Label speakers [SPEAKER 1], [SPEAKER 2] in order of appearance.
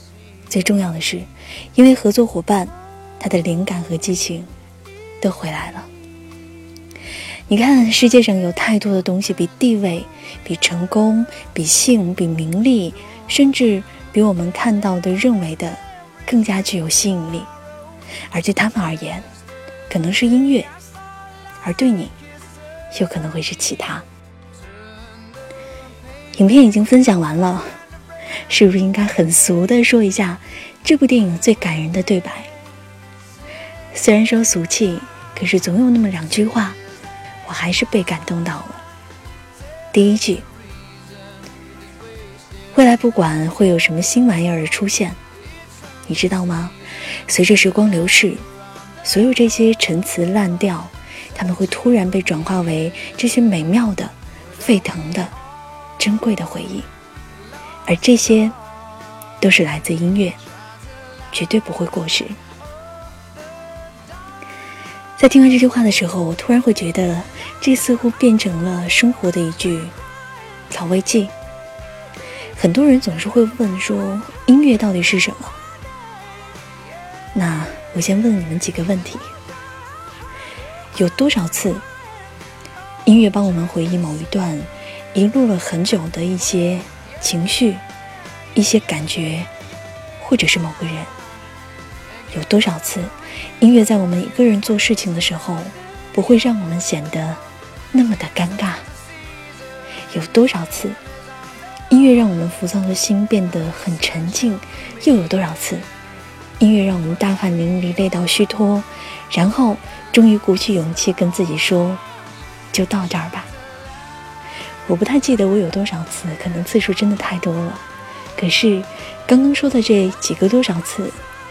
[SPEAKER 1] 最重要的是，因为合作伙伴，他的灵感和激情都回来了。你看，世界上有太多的东西比地位、比成功、比性、比名利，甚至比我们看到的、认为的更加具有吸引力。而对他们而言，可能是音乐；而对你，有可能会是其他。影片已经分享完了。是不是应该很俗的说一下这部电影最感人的对白？虽然说俗气，可是总有那么两句话，我还是被感动到了。第一句：未来不管会有什么新玩意儿出现，你知道吗？随着时光流逝，所有这些陈词滥调，他们会突然被转化为这些美妙的、沸腾的、珍贵的回忆。而这些，都是来自音乐，绝对不会过时。在听完这句话的时候，我突然会觉得，这似乎变成了生活的一句调味剂。很多人总是会问说，音乐到底是什么？那我先问你们几个问题：有多少次，音乐帮我们回忆某一段遗落了很久的一些？情绪，一些感觉，或者是某个人，有多少次，音乐在我们一个人做事情的时候，不会让我们显得那么的尴尬？有多少次，音乐让我们浮躁的心变得很沉静？又有多少次，音乐让我们大汗淋漓、累到虚脱，然后终于鼓起勇气跟自己说：“就到这儿吧。”我不太记得我有多少次，可能次数真的太多了。可是，刚刚说的这几个多少次，